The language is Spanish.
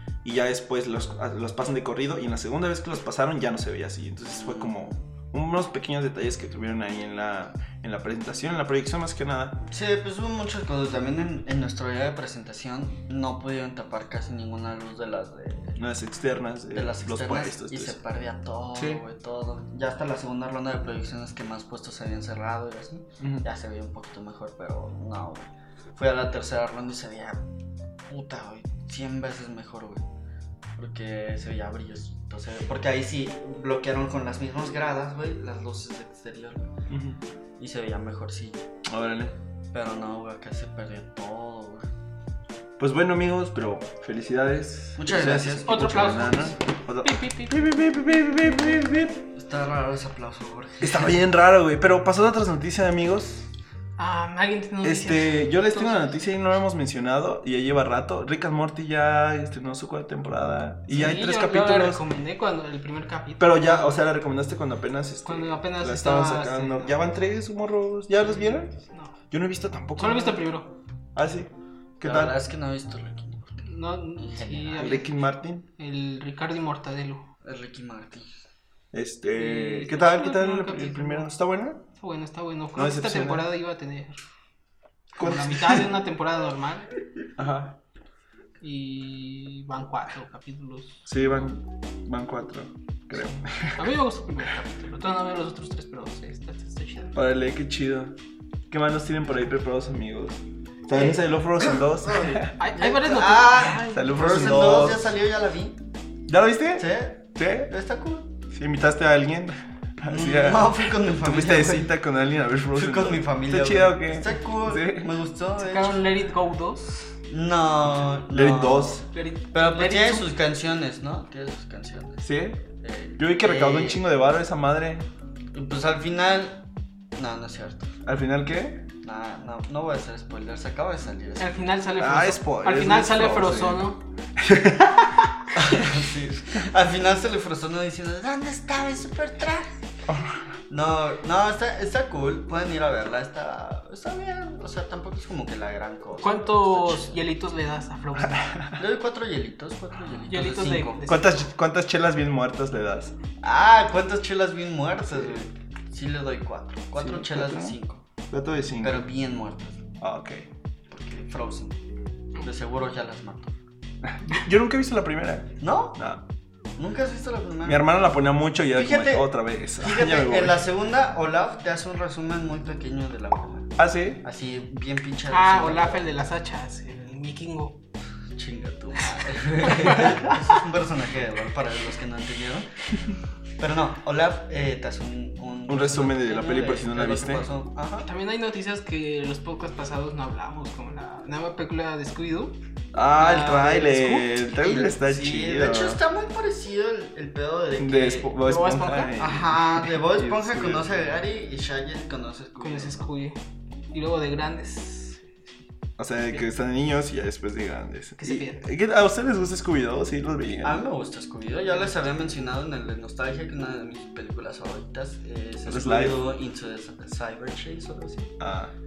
Y ya después los, a- los pasan de corrido. Y en la segunda vez que los pasaron ya no se veía así. Entonces fue como unos pequeños detalles que tuvieron ahí en la, en la presentación, en la proyección más que nada. Sí, pues hubo muchas cosas. También en, en nuestro día de presentación no pudieron tapar casi ninguna luz de las de, Las externas, eh, de las los externas puestos. y todo se eso. perdía todo, Sí. güey, todo. Ya hasta la segunda ronda de proyecciones que más puestos se habían cerrado y así, Ujú. ya se veía un poquito mejor, pero no, güey. Fue a la tercera ronda y se veía puta, güey, 100 veces mejor, güey. Porque se veía brillos. Entonces, porque ahí sí bloquearon con las mismas gradas, güey, las luces de exterior. Ujú. Y se veía mejor, sí. Órale. Pero no, güey, acá se perdió todo, güey. Pues bueno, amigos, pero felicidades. Muchas Felicidades, gracias. equipo Otro aplauso. Banana. Otro- Pi, pi, pi, pi. Bip, bip, bip, bip, bip, bip, bip. Está raro ese aplauso, Jorge. Está bien raro, güey. Pero pasando a otras noticias, amigos. Ah, alguien tiene noticias? Este, yo les tengo Entonces- una noticia y no la hemos mencionado. Y ya lleva rato. Rick and Morty ya estrenó su cuarta temporada. Y ya hay Sí, tres yo- yo la capítulos. recomendé cuando el primer capítulo. Pero ya, o sea, la recomendaste cuando apenas. este, Cuando apenas la estaban estaba, sacando. sí. Ya van tres, morros. ¿Ya los vieron? No. Yo no he visto tampoco. Solo he visto el primero. Ah, sí. ¿Qué La verdad tal? es que no he visto Ricky. No, sí, general. Rick y Martin. el Ricardo y Mortadelo. Es Ricky Martin. Este, Sí, ¿qué tal? sí, ¿Qué tal no, el, capítulo. el primero? ¿Está buena? Está bueno, está bueno. Creo No que esta decepciona. temporada iba a tener como la mitad de una temporada normal. Ajá. Y van cuatro capítulos. Sí, van, van cuatro, creo. A mí me gusta el primer capítulo. Todavía no veo los otros tres, pero sí, está, está, está chido. Órale, qué chido. ¿Qué más nos tienen por ahí preparados, amigos? También salió Frozen 2. Hay, hay varias Ah, noticias. Ay, Salió Frozen Frozen 2 ya 2. salió, ya la vi. ¿Ya lo viste? ¿Sí? ¿Sí? Está cool. ¿Sí invitaste a alguien? Así a- No, fui con mi familia. ¿Tuviste de güey. cita con alguien a ver Fui Frozen? con 2? mi familia. ¿Está chido o güey. qué? Está cool. Sí. Me gustó. de hecho. Sacaron Let It Go 2. No. no. Let It 2. Let It- Pero pues Let It tiene Go. sus canciones, ¿no? Tiene sus canciones. ¿Sí? Eh, Yo vi que recaudó eh, un chingo de barro esa madre. Y pues al final. No, no es cierto. ¿Al final qué? Nah, no, no voy a hacer spoiler. Se acaba de salir. Al final sale Ah, Frozo- spoiler, Al final es sale Frozo, Frozono. Sí. Al final se le frustró no diciendo, ¿dónde estaba el super traje? No, no, está, está cool, pueden ir a verla, está, está bien, o sea, tampoco es como que la gran cosa. ¿Cuántos Está chido. hielitos le das a Frozo? Le doy cuatro hielitos, cuatro hielitos. Hielitos de de- cinco. de- ¿Cuántas, ¿Cuántas chelas bien muertas le das? Ah, cuántas chelas bien muertas, güey. Sí le doy cuatro, cuatro Sí, chelas cuatro. de cinco, Dato de 5. pero bien muertas, Ah, ok. porque Frozen, de seguro ya las mató. Yo nunca he visto la primera. ¿No? No. ¿Nunca has visto la primera? Mi hermana la ponía mucho y era como, Fíjate- otra vez. Ah, ya me Fíjate, voy. en la segunda, Olaf te hace un resumen muy pequeño de la primera. Ah, sí. Así, bien pinche. Ah, agresivo. Olaf, el de las hachas, el vikingo. Chinga tu madre. es un personaje de LOL para los que no entendieron. Pero no, Olaf eh, te hace un, Un resumen de la pequeño peli por si no la de lo que viste. pasó. Ajá. También hay noticias que en los podcasts pasados no hablamos, como la nueva película de Scooby-Doo. Ah, Ah, el tráiler. Scoop. El tráiler está Sí, chido. De hecho, está muy parecido el, el pedo de. De que- Spo- Bob ¿Bob Esponja. Esponja? y- Ajá, de Bob y Esponja Scooby-Doo. conoce a Gary y Shaggy conoce a Scooby. Con ese Scooby. Y luego de grandes. O sea, de que están niños y ya después de grandes. Que se Y- pierden. ¿qué- ¿A ustedes les gusta Scooby-Doo? Sí, los veían. A mí me gusta Scooby-Doo. Ya les había mencionado en el de Nostalgia que una de mis películas favoritas es It was Life. Scooby-Doo Into the Cyber Chase o algo así. Ah,